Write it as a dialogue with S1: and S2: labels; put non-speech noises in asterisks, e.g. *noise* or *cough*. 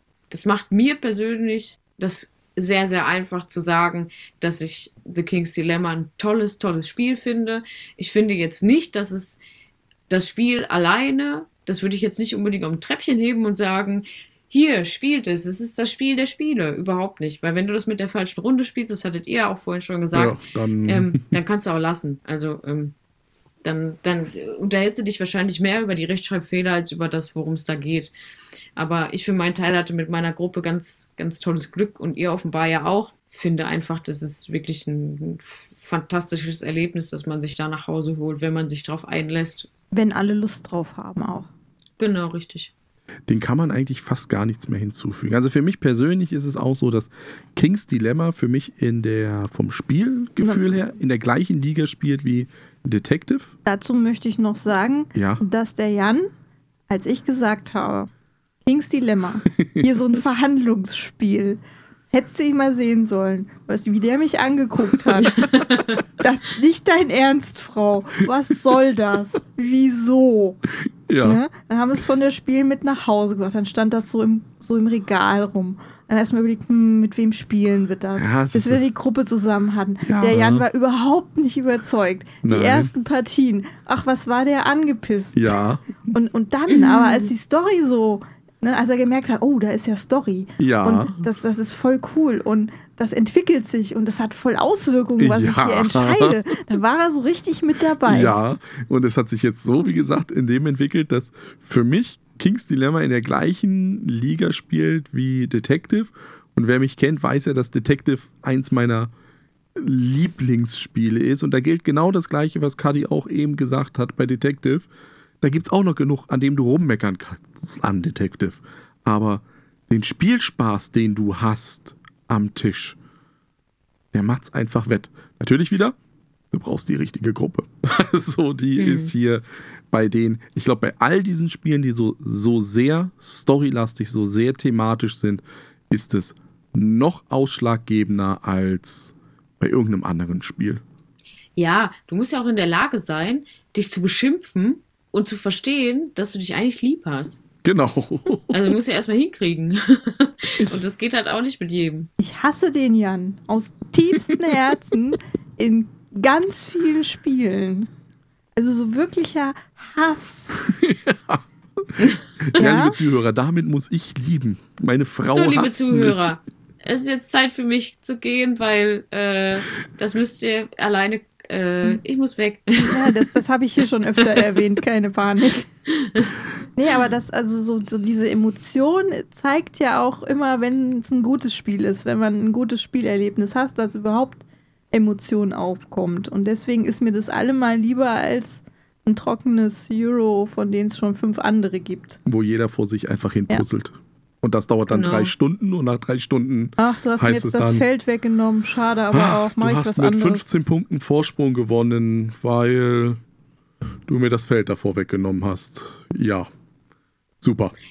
S1: das macht mir persönlich das sehr, sehr einfach zu sagen, dass ich The King's Dilemma ein tolles, tolles Spiel finde. Ich finde jetzt nicht, dass es das Spiel alleine, das würde ich jetzt nicht unbedingt auf ein Treppchen heben und sagen, hier, spielt es, es ist das Spiel der Spiele. Überhaupt nicht. Weil wenn du das mit der falschen Runde spielst, das hattet ihr auch vorhin schon gesagt,
S2: ja, dann
S1: ähm, dann kannst du auch lassen. Also ähm, dann, dann unterhältst du dich wahrscheinlich mehr über die Rechtschreibfehler als über das, worum es da geht. Aber ich für meinen Teil hatte mit meiner Gruppe ganz, ganz tolles Glück und ihr offenbar ja auch. Finde einfach, das ist wirklich ein fantastisches Erlebnis, dass man sich da nach Hause holt, wenn man sich drauf einlässt.
S3: Wenn alle Lust drauf haben auch.
S1: Genau, richtig.
S2: den kann man eigentlich fast gar nichts mehr hinzufügen. Also für mich persönlich ist es auch so, dass Kings Dilemma für mich in der, vom Spielgefühl her, in der gleichen Liga spielt wie Detective.
S3: Dazu möchte ich noch sagen,
S2: Ja.
S3: dass der Jan, als ich gesagt habe, Kings Dilemma, *laughs* hier so ein Verhandlungsspiel, hättest du ihn mal sehen sollen, weißt du, wie der mich angeguckt hat. *laughs* das ist nicht dein Ernst, Frau. Was soll das? Wieso?
S2: Ja.
S3: Ne? Dann haben wir es von der Spiel mit nach Hause gebracht. Dann stand das so im, so im Regal rum. Dann erstmal überlegt, hm, mit wem spielen wir das?
S2: Ja, das
S3: Bis wir die Gruppe zusammen hatten.
S2: Ja.
S3: Der Jan war überhaupt nicht überzeugt. Die
S2: Nein.
S3: ersten Partien. Ach, was war der angepisst?
S2: Ja.
S3: Und, und dann, aber als die Story so, ne, als er gemerkt hat, oh, da ist ja Story.
S2: Ja.
S3: Und das, das ist voll cool. Und das entwickelt sich und das hat voll Auswirkungen, was ich
S2: Ja.
S3: hier entscheide. Da war er so richtig mit dabei.
S2: Ja, und es hat sich jetzt so, wie gesagt, in dem entwickelt, dass für mich Kings Dilemma in der gleichen Liga spielt wie Detective. Und wer mich kennt, weiß ja, dass Detective eins meiner Lieblingsspiele ist. Und da gilt genau das Gleiche, was Kadi auch eben gesagt hat bei Detective. Da gibt es auch noch genug, an dem du rummeckern kannst an Detective. Aber den Spielspaß, den du hast am Tisch, der macht's einfach wett. Natürlich wieder, du brauchst die richtige Gruppe. *laughs* Also die
S1: Mhm.
S2: ist hier bei denen, ich glaube, bei all diesen Spielen, die so, so sehr storylastig, so sehr thematisch sind, ist es noch ausschlaggebender als bei irgendeinem anderen Spiel.
S1: Ja, du musst ja auch in der Lage sein, dich zu beschimpfen und zu verstehen, dass du dich eigentlich lieb hast.
S2: Genau.
S1: Also du musst ja *laughs* erstmal hinkriegen. Und das geht halt auch nicht mit jedem.
S3: Ich hasse den Jan aus tiefstem Herzen in ganz vielen Spielen. Also so wirklicher Hass.
S2: Ja, *laughs*
S3: Ja?
S2: liebe Zuhörer, damit muss ich lieben. Meine Frau
S1: so, liebe
S2: hasst
S1: Zuhörer, es ist jetzt Zeit für mich zu gehen, weil äh, das müsst ihr alleine. Äh, ich muss weg.
S3: Ja, das, das habe ich hier schon öfter *laughs* erwähnt, keine Panik. Nee, aber das, also so, so diese Emotion zeigt ja auch immer, wenn es ein gutes Spiel ist, wenn man ein gutes Spielerlebnis hast, dass überhaupt Emotion aufkommt. Und deswegen ist mir das allemal lieber als ein trockenes Euro, von denen es schon fünf andere gibt.
S2: wo jeder vor sich einfach hinpuzzelt. Und das dauert dann
S1: Genau.
S2: drei Stunden und nach drei Stunden
S3: Ach, du hast mir jetzt das
S2: dann-
S3: Feld weggenommen, schade, aber
S2: Ach,
S3: auch, mach
S2: du
S3: ich
S2: hast
S3: was
S2: mit
S3: anderes.
S2: 15 Punkten Vorsprung gewonnen, weil du mir das Feld davor weggenommen hast. Ja. Super.